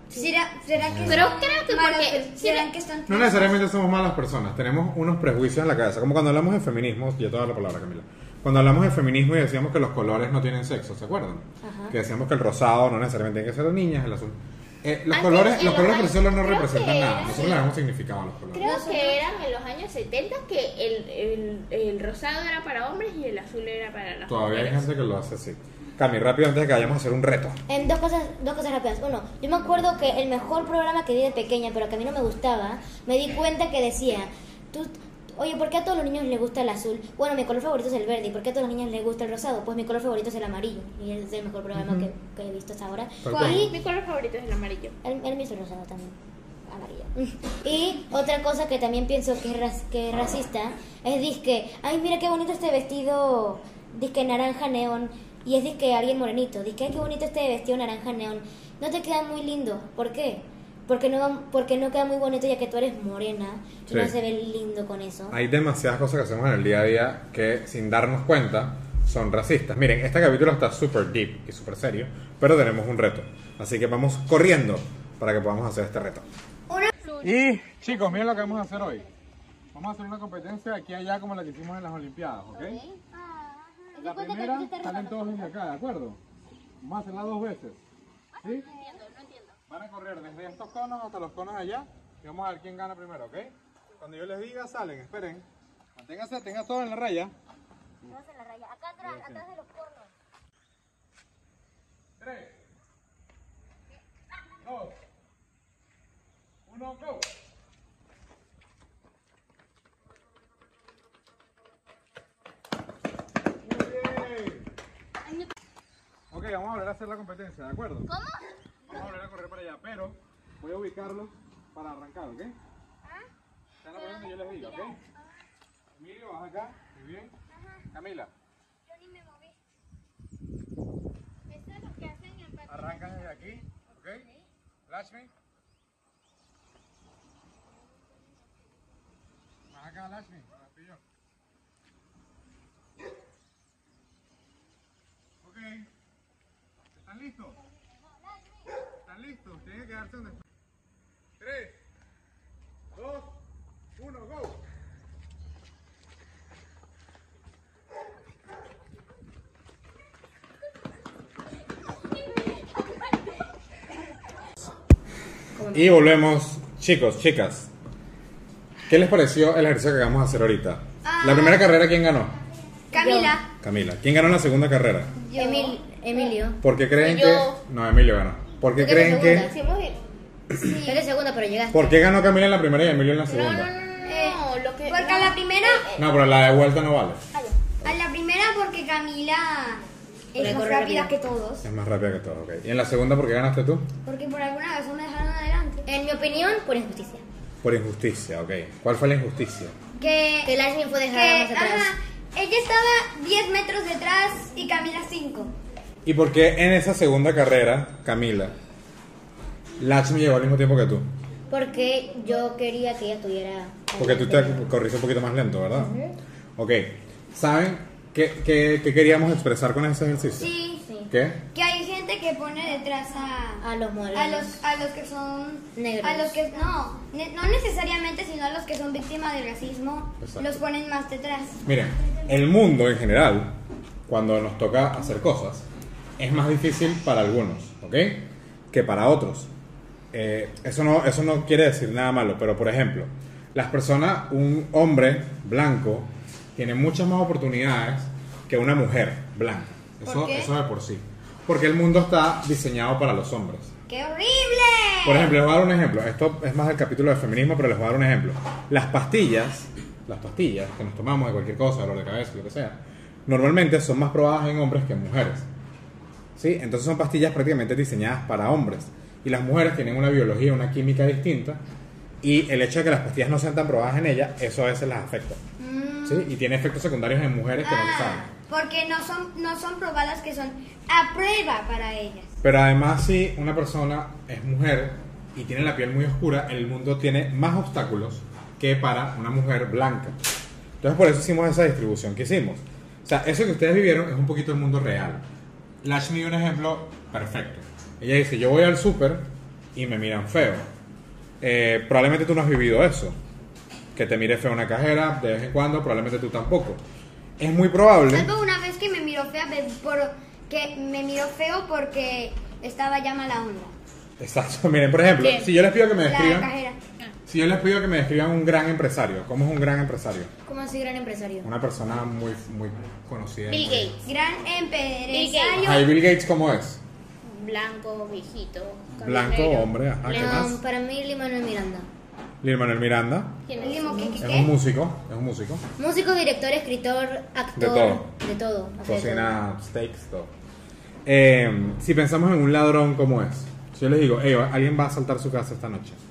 ¿Será, será que Pero son creo que malos, porque- pero ¿Serán que están No necesariamente somos malas personas, tenemos unos prejuicios en la cabeza. Como cuando hablamos de feminismo, ya toda la palabra, Camila. Cuando hablamos de feminismo y decíamos que los colores no tienen sexo, ¿se acuerdan? Ajá. Que decíamos que el rosado no necesariamente tiene que ser de niñas, el azul. Eh, los Antes, colores, en los los colores por años- sí solos no creo que representan era nada. Nosotros así. le damos significado a los colores. Creo que eran en los años 70 que el, el, el rosado era para hombres y el azul era para las Todavía hay mujeres. gente que lo hace así. Cami, rápido antes de que vayamos a hacer un reto. Em, dos cosas dos cosas rápidas uno yo me acuerdo que el mejor programa que vi de pequeña pero que a mí no me gustaba me di cuenta que decía tú oye por qué a todos los niños les gusta el azul bueno mi color favorito es el verde y por qué a todos los niños les gusta el rosado pues mi color favorito es el amarillo y es el mejor programa que, que he visto hasta ahora Tal ¿Cuál? y Mi color favorito es el amarillo. El, el mío es el rosado también. Amarillo. Y otra cosa que también pienso que es, ras- que es racista es disque, ay mira qué bonito este vestido, disque naranja neón. Y es disque alguien morenito, disque ay qué bonito este vestido naranja neón. No te queda muy lindo, ¿por qué? Porque no, porque no queda muy bonito ya que tú eres morena y Sí. no se ve lindo con eso. Hay demasiadas cosas que hacemos en el día a día que sin darnos cuenta son racistas. Miren, este capítulo está súper deep y súper serio, pero tenemos un reto. Así que vamos corriendo para que podamos hacer este reto. Y chicos, miren lo que vamos a hacer hoy. Vamos a hacer una competencia aquí y allá como la que hicimos en las Olimpiadas, ¿ok? La primera salen todos desde acá, ¿de acuerdo? Vamos a hacerla dos veces. ¿Sí? Van a correr desde estos conos hasta los conos allá y vamos a ver quién gana primero, ¿ok? Cuando yo les diga, salen, esperen. Manténganse, tengan todo en la raya. Todos en la raya, acá atrás, atrás de los conos. Tres, dos, uno, go. Muy bien. Ok, vamos a volver a hacer la competencia, ¿de acuerdo? ¿Cómo? Vamos a volver a correr para allá, pero voy a ubicarlos para arrancar, ¿ok? Ah. Están donde yo les diga, ¿ok? Emilio, vas acá, muy bien. Camila, Yo ni me moví. Esto es lo que hacen en arrancas desde aquí, ¿ok? Lashmi. Vas acá, Lashmi, para pillo. Ok. ¿Están listos? ¿Están listos? Tienen que quedarse donde están. 3, 2, 1, go. Y volvemos, chicos, chicas. ¿Qué les pareció el ejercicio que vamos a hacer ahorita? Ah. La primera carrera, ¿quién ganó? Camila, Camila. ¿Quién ganó la segunda carrera? yo. Emil- Emilio. ¿Por qué creen Yo. que.? No, Emilio ganó. ¿Por qué Yo quedé creen que.? segunda. Yo eres segunda, pero llegaste. ¿Por qué ganó Camila en la primera y Emilio en la No, segunda? no, no, no, lo que... porque a la primera, No, pero la de vuelta no vale. a la primera porque Camila Porque es más corre rápida rápido. que todos. Es más rápida que todo, ok. ¿Y en la segunda por qué ganaste tú? Porque por alguna razón me dejaron adelante. En mi opinión, por injusticia. Por injusticia, ok. ¿Cuál fue la injusticia? Que, Que Lashmi fue que, dejada más atrás. ajá, ella estaba 10 metros detrás y Camila 5. ¿Y por qué en esa segunda carrera, Camila, Lachmi llegó al mismo tiempo que tú? Porque yo quería que ella tuviera. Porque tú te corriste un poquito más lento, ¿verdad? Ok. ¿Saben qué, qué- qué queríamos expresar con ese ejercicio? Sí. Sí. ¿Qué? Que hay gente que pone detrás a, A Ah, los modelos. a los a los que son Negros. A los que no, ne- no necesariamente, sino a los que son víctimas del racismo, Exacto. los ponen más detrás. Miren, el mundo en general, cuando nos toca hacer cosas, es más difícil para algunos, ¿ok? Que para otros. Eh, eso, no, eso no quiere decir nada malo, pero por ejemplo, las personas, un hombre blanco, tiene muchas más oportunidades que una mujer blanca. ¿Por Eso, qué? eso de por sí. Porque el mundo está diseñado para los hombres. ¡Qué horrible! Por ejemplo, les voy a dar un ejemplo. Esto es más del capítulo de feminismo, pero les voy a dar un ejemplo. Las pastillas, las pastillas que nos tomamos de cualquier cosa, dolor de cabeza, lo que sea, normalmente son más probadas en hombres que en mujeres. ¿Sí? Entonces son pastillas prácticamente diseñadas para hombres. Y las mujeres tienen una biología, una química distinta. Y el hecho de que las pastillas no sean tan probadas en ellas, eso a veces las afecta. ¿Sí? Y tiene efectos secundarios en mujeres que no se saben. Ah, porque no son no son probadas que son a prueba para ellas. Pero además si una persona es mujer y tiene la piel muy oscura, el mundo tiene más obstáculos que para una mujer blanca. Entonces por eso hicimos esa distribución que hicimos. O sea, eso que ustedes vivieron es un poquito el mundo real. Lash me dio un ejemplo perfecto. Ella dice, yo voy al súper y me miran feo. Eh, probablemente tú no has vivido eso. Que te mire feo una cajera de vez en cuando, probablemente tú tampoco. Es muy probable... Salvo una vez que me miró fea pe- por que me miró feo porque estaba ya mala onda. Exacto, miren, por ejemplo, ¿Quién? si yo les pido que me La describan... cajera. Si yo les pido que me describan un gran empresario, ¿cómo es un gran empresario? ¿Cómo así gran empresario? Una persona muy, muy conocida. Bill muy- Gates, Gran empresario. Ajá, ¿y Bill Gates cómo es? blanco, viejito, Blanco, caballero. hombre, ajá, Ah, ¿qué No, más? para mí Lin Manuel Miranda. Lin Manuel Miranda. ¿Quién es? Limo, ¿qué, qué, Es qué? un músico, es un músico. Músico, director, escritor, actor. De todo. De todo. hace de todo. Cocina steaks, todo. Eh, si pensamos en un ladrón, ¿cómo es? Si yo les digo, "Ey, alguien va a asaltar su casa esta noche.